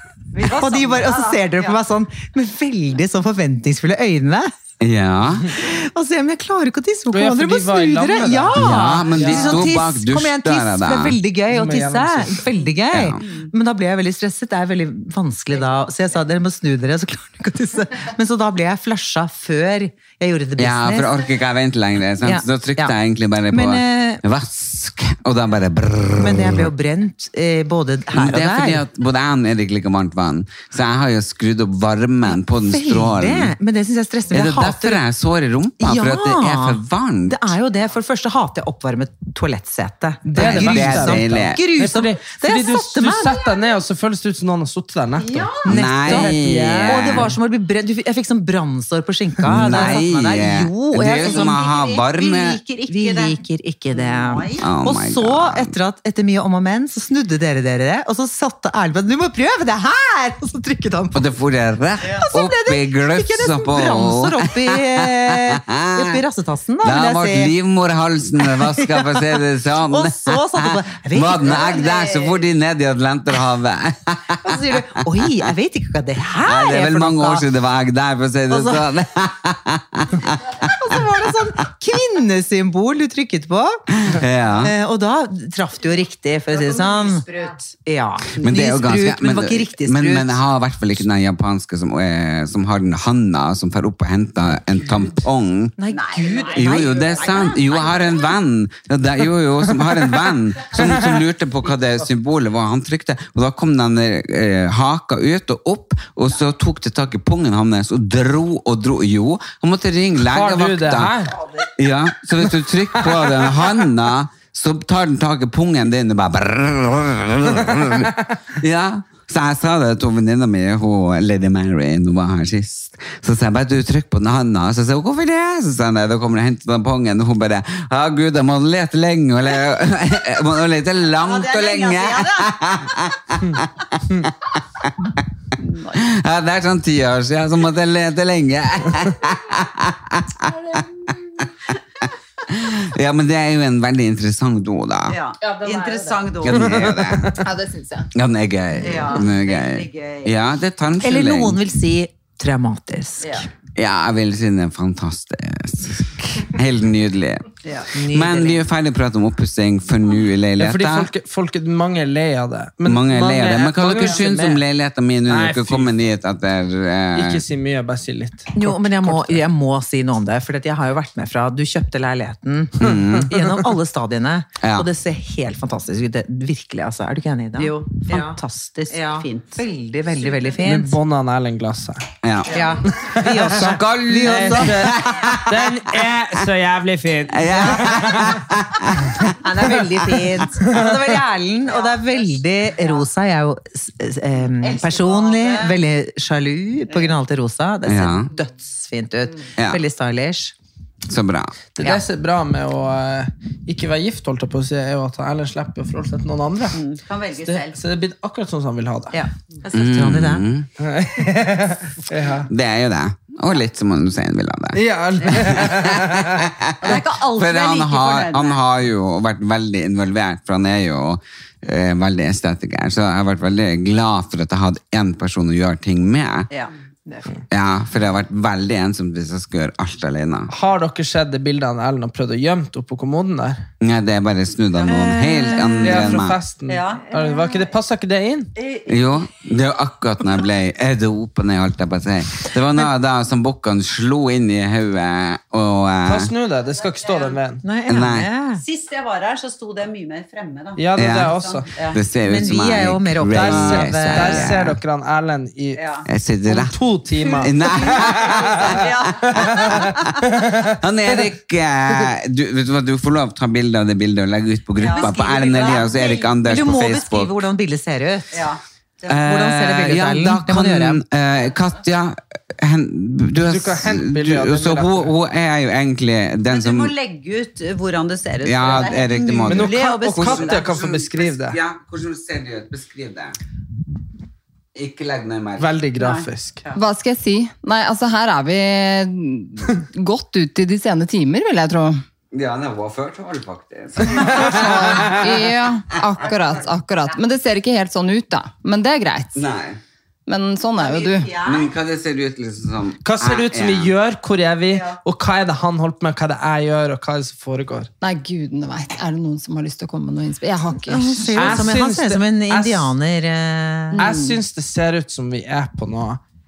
og, de bare, og så ser dere på meg sånn med veldig sånn forventningsfulle øyne. Ja, Og så, men Altså, jeg klarer ikke å tisse på Ja, for hverandre. de Bare var i snu lag dere! med deg. Ja! Ja, men de Litt sånn sto tiss, bak Kom igjen, tiss! dusjdøra Det der. er veldig gøy å må tisse. gjennom seg. Veldig gøy. Ja. Men da ble jeg veldig stresset. Det er veldig vanskelig da. Så jeg sa dere må snu dere, så klarer dere ikke å tisse. Men så da ble jeg flasha før jeg gjorde det ja for business. orker ikke jeg vente lenger, sant? Ja, så da trykte ja. jeg egentlig bare på Men, eh, vask Og da bare brrr. Men jeg ble jo brent eh, både her Men og det er fordi der. at både jeg og Erik liker varmt vann, så jeg har jo skrudd opp varmen på den strålen. Veldig. Men det syns jeg er stressende. Er det jeg hater- derfor jeg er sår i rumpa? For at det er for varmt? Det er jo det. For det første hater jeg oppvarmet toalettsete. Det er det Nei, verste. altså. deilig. Grusomt. Fordi, Da fordi jeg du, satte du meg der. setter deg ned, og så føles det ut som noen har sittet der nettopp. Nei! Og det var som å bli brent. Du fikk- Jeg fikk sånn brannsår på skinka. da jeg satte meg Nei! der. Jo, og det jeg er jo sånn- som å ha varme Vi liker ikke det. Oh og my så, God. etter, at, etter mye om og men, så snudde dere dere det, og så satte Erlend på at 'du må prøve det her'! Og så trykket han på. Og det for det rett Så ble opp i det- fikk jeg gløssa nesten på branser opp i, eh, opp i rassetassen, da, Da vil ble jeg si. livmorhalsen vaska, for å si det sånn. Og så satte han på «Jeg vet ikke Var den hva egg det der, så er». for de ned i Atlanterhavet. Og så sier du 'oi, jeg vet ikke hva det her Ja, det er for vel mange noe». år siden det var egg der, for å si det Altså- sånn. Og så var det sånn kvinnesymbol du trykket på. Ja. Eh, Og da traff du jo riktig, for å si det sånn. Ja, Men det er jo nysprut, ganske men det var ikke riktig sprut. Men, men jeg har i hvert fall ikke den japanske som, eh, som har den handa som drar opp og henter en tampong. Nei, gud. Jo, jo, det er sant. Jo, jeg har en venn ja, det, jo, jo, som har en venn som, som lurte på hva det symbolet var han trykte. Og da kom den eh, haka ut og opp, og så tok det tak i pungen hans og dro og dro. Jo, han måtte ringe Har du det her? legevakta. Ja, så hvis du trykker på den handa, så tar den tak i pungen din og bare brrrr. Ja. Så jeg sa det til venninna mi, hun Lady Mary, hun var her sist. Så sa jeg bare du trykk på den handa. Så sa hun hvorfor det? Så sa jeg nei, da kommer det og henter tampongen. Og hun bare å gud, jeg må lete lenge og le jeg må lete langt og lenge. Ja, det er sånn ti år siden, så måtte jeg lete lenge. Ja, men det er jo en veldig interessant do, da. Ja, interessant ord. Ja, den er det. Ja, det syns Ja, jeg. den er gøy. Ja, den er gøy. veldig gøy. Ja, det er tarmskylling. Eller noen vil si traumatisk. Ja. Ja, jeg vil si den er fantastisk. Helt nydelig. Ja. Men vi er ferdig å prate om oppussing for nå i Ja, fordi leiligheta. folk, folk, mange er lei av det. mange er lei av det. Men hva mange dere er ikke syns med. om leiligheta mi nå Nei, når dere fy kommer dit etter eh, Ikke si mye, bare si litt. Jo, men jeg må, jeg må si noe om det, for at jeg har jo vært med fra du kjøpte leiligheten gjennom alle stadiene, Mhm. Ja. og det ser helt fantastisk ut. Det, virkelig, altså. Er du ikke enig i det? Jo. Fantastisk Ja. fint. Veldig, veldig, veldig Nå fint. bånda han Erlend glasset. Ja. Ja. Vi også. Skal vi også? Den er så jævlig fin! Ja. Ja, det er veldig fint. Ja, Det er veldig Erlend, og det er veldig Rosa. Jeg er jo s- s- em, personlig veldig sjalu på grunn av alt det rosa. Det ser Ja. dødsfint ut. Ja. Veldig stylish. Så bra. Det det som er bra med å eh, ikke være gift, holdt jeg på å si, er jo at Erlend slipper å forholde seg til noen andre. Mm. Kan Det, velge selv. så det er blitt akkurat sånn som han vil ha det. Ja. Mm. Jeg støtter han i det. Det er jo det. Og litt som han Hussein vil ha det. Ja, Erlend. Det er ikke alltid For jeg er han like har, fornøyd han med. har jo vært veldig involvert, for han er jo eh, veldig estetiker. Så jeg har vært veldig glad for at jeg hadde én person å gjøre ting med. Ja, det er fint. Ja, for det har vært veldig ensomt hvis jeg skal gjøre alt alene. Har dere sett det bildet av Erlend har prøvd å gjemme oppå kommoden der? Nei, det er bare snudd av noen helt andre Eh, Ja, enn fra meg. festen. Ja. Erlend, var ikke det, passa ikke det inn? Jo, det er jo akkurat når jeg ble eh, det opp og ned, holdt jeg på å si. Det var noe da som bukkene slo inn i hodet, og Ta eh, Snu deg, det skal ikke stå den veien. Nei, jeg er Nei. enig. Sist jeg var her, så sto det mye mer fremme, da. Ja, det er det Ja. også. det ser Men ut som vi er jo mer opptatt Der crazy, ser, Nei, der så- ser dere han Erlend i Ja. Jeg sitter om rett to timer. Nei, Ja. han Erik eh, du, vet du, hva, du får lov å ta bilde av det bildet og legge ut på gruppa Ja, på skriv Erlend det. Elias og Erik Men Anders du på må beskrive Facebook. hvordan bildet ser ut. ja. Det var- hvordan ser det bildet ut, Eh, Erlend? Ja, Det da må du kan eh, Katja hen, du, har- Du kan hente bilder av du- det Så bildet. hun, hun er jo egentlig den Men du som må legge ut eh, hvordan det ser ut. Ja, for det er Erik, helt det må du. Men nå mulig kan, å og beskrive Katja det. kan få beskrive det. Ja, hvordan ser det ut? Beskriv det. Ikke legg ned merke. Veldig grafisk. Hva skal jeg si? Nei, altså her er vi godt ut i de sene timer, vil jeg tro. Ja, det var før tolv, faktisk. Ja, akkurat, akkurat. Men det ser ikke helt sånn ut, da. Men det er greit. Nei. Men sånn er jo du. Men hva det ser ut liksom som Hva ser det ut som vi Ja. gjør, hvor er vi, og hva er det han holder på med, hva er det jeg gjør, og hva er det som foregår? Nei, gudene veit. Er det noen som har lyst til å komme med noe innspill? Jeg har ikke Ser ut Jeg som en- Han syns ser ut det- som en jeg s- indianer. eh, Jeg syns det ser ut som vi er på noe